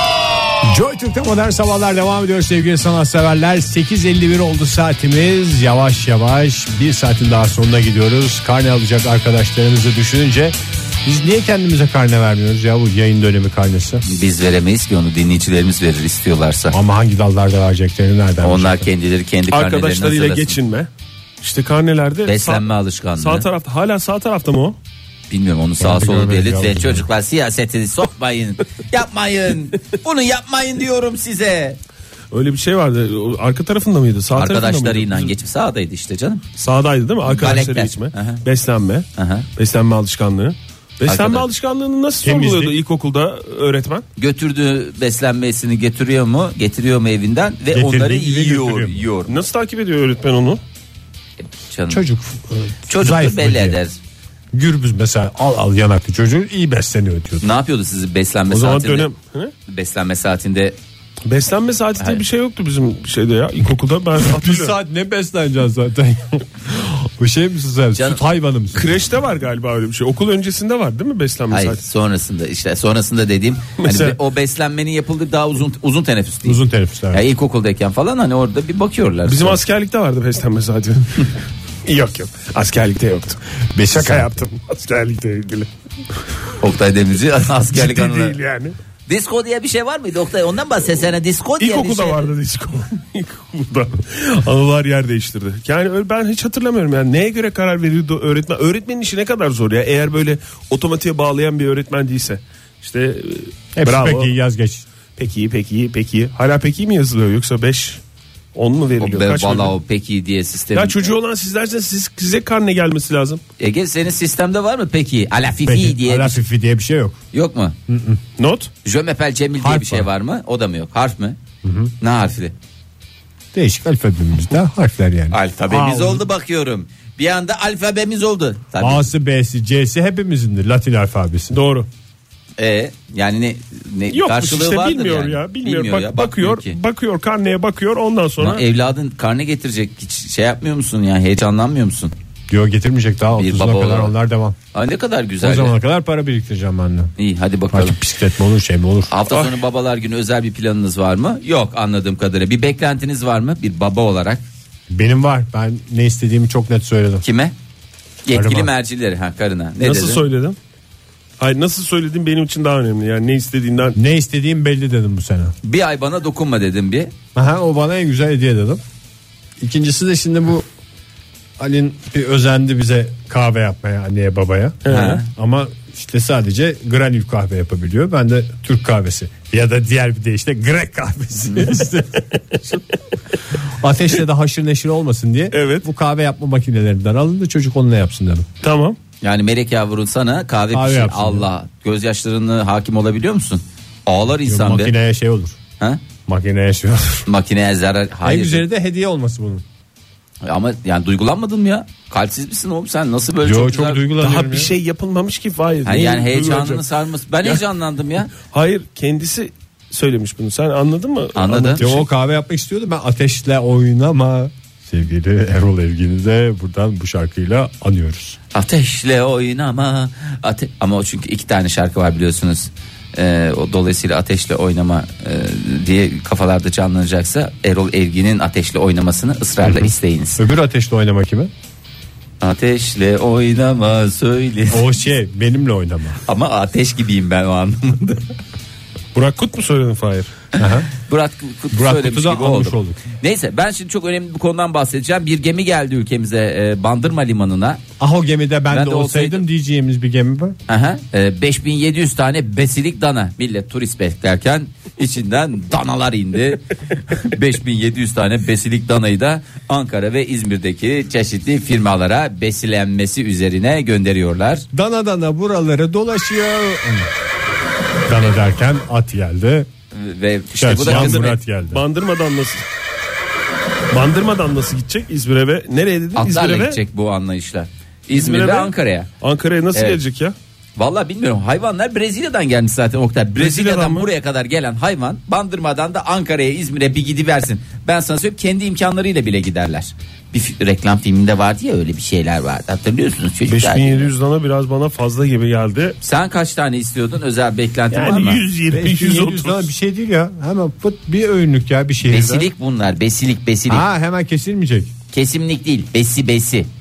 Joy Türk'te modern sabahlar devam ediyor sevgili sanatseverler. 8.51 oldu saatimiz. Yavaş yavaş bir saatin daha sonuna gidiyoruz. Karne alacak arkadaşlarımızı düşününce biz niye kendimize karne vermiyoruz ya bu yayın dönemi karnesi? Biz veremeyiz ki onu dinleyicilerimiz verir istiyorlarsa. Ama hangi dallarda vereceklerini nereden Onlar kendileri kendi karnelerini Arkadaşlarıyla hazırlasın. geçinme İşte karnelerde Beslenme sağ, alışkanlığı. sağ tarafta hala sağ tarafta mı o? Bilmiyorum onu Ben sağa de sola diye görmedim lütfen yavrum. çocuklar siyaseti sokmayın. yapmayın. Bunu yapmayın diyorum size. Öyle bir şey vardı. O Arka tarafında mıydı? Sağ tarafında mıydı? Arkadaşlarıyla geçip sağdaydı işte canım. Sağdaydı değil mi? Arkadaşlarıyla Galekler. geçme. Aha. Beslenme. Aha. Beslenme alışkanlığı. Beslenme Arkadaş- alışkanlığını nasıl Temizlik. sorguluyordu ilkokulda öğretmen? Götürdüğü beslenmesini getiriyor mu? Getiriyor mu evinden ve Getirdiği onları gibi yiyor. götürüyor. yiyor. E, Nasıl takip ediyor öğretmen onu? Canım. Çocuk, Çocuk e, Çocuktur zayıf mı belli diye. eder. Gürbüz mesela al al yanaklı çocuğu iyi besleniyor diyordu. Ne yapıyordu sizi beslenme O zaman saatinde? dönem. Hı? Beslenme saatinde Beslenme saati diye Hayır. bir şey yoktu bizim şeyde ya ilkokulda ben hatırlıyorum. ne besleneceksin zaten? bu şey misin sen? Canım- Süt hayvanı mısın? Kreşte var galiba öyle bir şey. Okul öncesinde var değil mi beslenme Hayır saati? sonrasında işte sonrasında dediğim hani Mesela- be- o beslenmenin yapıldığı daha uzun uzun teneffüs değil. Uzun teneffüsler. Ya ilkokuldayken falan hani orada bir bakıyorlar. Bizim Sonra- askerlikte vardı beslenme saati. yok yok. Askerlikte yoktu. Beş Şaka saat. yaptım askerlikle ilgili. Oktay Demirci askerlik Ciddi anıları. değil yani. Disko diye bir şey var mıydı Oktay? Ondan bahsetsene. Disko diye bir İlkokulda şey. vardı disko. İlkokulda. Anılar yer değiştirdi. Yani öyle ben hiç hatırlamıyorum yani neye göre karar veriyordu öğretmen. Öğretmenin işi ne kadar zor ya eğer böyle otomatiğe bağlayan bir öğretmen değilse. İşte e, Hepsi bravo. pek iyi yaz geç. Peki iyi peki iyi peki iyi. Hala peki iyi mi yazılıyor yoksa 5 10 mu O veriliyor? be- Kaç Valla veriliyor? o peki diye sistem. Ya çocuğu olan sizlerse siz, size karne gelmesi lazım. Ege senin sistemde var mı peki? Alafifi Peki, diye. ala fifi diye bir şey yok. Yok mu? Not. Jömepel Cemil diye Harf bir şey var mı? O da mı yok? Harf mı? Ne harfli? Değişik alfabemizde harfler yani. Alfabemiz A, oldu bakıyorum. Bir anda alfabemiz oldu. Tabii. A'sı B'si C'si hepimizindir Latin alfabesi. Doğru. Ee, yani ne, ne Yok karşılığı işte vardır bilmiyor yani. ya. Bilmiyor. Bilmiyor Bak- ya, bakmıyor bakıyor, ki. bakıyor karneye bakıyor ondan sonra. Lan evladın karne getirecek hiç şey yapmıyor musun ya heyecanlanmıyor musun? Diyor getirmeyecek daha Bir 30'una baba kadar olarak. onlar devam. Aa, ne kadar güzel. O zamana kadar para biriktireceğim ben de. İyi hadi bakalım. Artık bisiklet mi olur şey mi olur. Hafta sonu babalar günü özel bir planınız var mı? Yok anladığım kadarıyla. Bir beklentiniz var mı? Bir baba olarak Benim var ben ne istediğimi çok net söyledim. kime? Yetkili Karıma. mercileri ha karına. Ne nasıl dedin? söyledim? Hayır nasıl söyledim benim için daha önemli. Yani ne istediğinden Ne istediğim belli dedim bu sene. bir ay bana dokunma dedim bir. Aha, o bana en güzel hediye dedim. İkincisi de şimdi bu Ali'nin bir özendi bize kahve yapmaya anneye babaya. Ha. Ama işte sadece granül kahve yapabiliyor. Ben de Türk kahvesi ya da diğer bir de işte Grek kahvesi. İşte. Ateşle de haşır neşir olmasın diye Evet. bu kahve yapma makinelerinden alındı çocuk onunla yapsın dedim. tamam. Yani melek yavrun sana kahve, Kahve pişir. yapsın Allah gözyaşlarını hakim olabiliyor musun? Ağlar insan be. makineye şey olur. Ha? Makineye şey olur. Makineye zarar. Hayır. En güzeli de hediye olması bunun. Ama yani duygulanmadın mı ya? Kalpsiz misin oğlum sen? Nasıl böyle Yo, çok, çok güzel- duygulanıyorum Daha ya. bir şey yapılmamış ki Fahir. Ha, Neyi yani heyecanını duyuracak? sarması. Ben heyecanlandım ya. Hayır kendisi söylemiş bunu. Sen anladın mı? Anladım. Yo, o kahve yapmak istiyordu. Ben ateşle oynama. Sevgili Erol Evgin'i de buradan bu şarkıyla anıyoruz. Ateşle oynama. Ate Ama o çünkü iki tane şarkı var biliyorsunuz. Ee, o dolayısıyla ateşle oynama e, diye kafalarda canlanacaksa Erol Evgin'in ateşle oynamasını ısrarla isteyiniz. Öbür ateşle oynama kimi? Ateşle oynama söyle. O şey benimle oynama. Ama ateş gibiyim ben o anlamında. Burak Kut mu söyledin Fahir? Aha. Burak Kutu Burak söylemiş Kutlu'dan gibi almış olduk. olduk. Neyse ben şimdi çok önemli bir konudan bahsedeceğim. Bir gemi geldi ülkemize e, Bandırma Limanı'na. Ah o gemide ben, Ben de, de olsaydım, olsaydım. diyeceğimiz bir gemi var. Aha, e, 5700 tane besilik dana millet turist beklerken içinden danalar indi. 5700 tane besilik danayı da Ankara ve İzmir'deki çeşitli firmalara besilenmesi üzerine gönderiyorlar. Dana dana buraları dolaşıyor. dana derken at geldi. Ve işte bu Gerçi da Yan kızım- Murat geldi. Bandırmadan nasıl? Bandırmadan nasıl gidecek İzmir'e ve nereye dedin? atlarla İzmir'e ve gidecek bu anlayışla. İzmir İzmir'e ve ve- Ankara'ya. Ankara'ya nasıl Evet. gelecek ya? Vallahi bilmiyorum hayvanlar Brezilya'dan gelmiş zaten Oktay. Brezilya'dan, Brezilya'dan mı? buraya kadar gelen hayvan bandırmadan da Ankara'ya İzmir'e bir gidiversin. Ben sana söyleyeyim kendi imkanlarıyla bile giderler. Bir fi- reklam filminde vardı ya öyle bir şeyler vardı hatırlıyorsunuz çocuklar. 5700 dana biraz bana fazla gibi geldi. Sen kaç tane istiyordun özel beklentin var mı? Yani 120 700 130. tane bir şey değil ya. Hemen fıt bir öğünlük ya bir şehirde. Besilik bunlar besilik besilik. Ha hemen kesilmeyecek. Kesimlik değil besi besi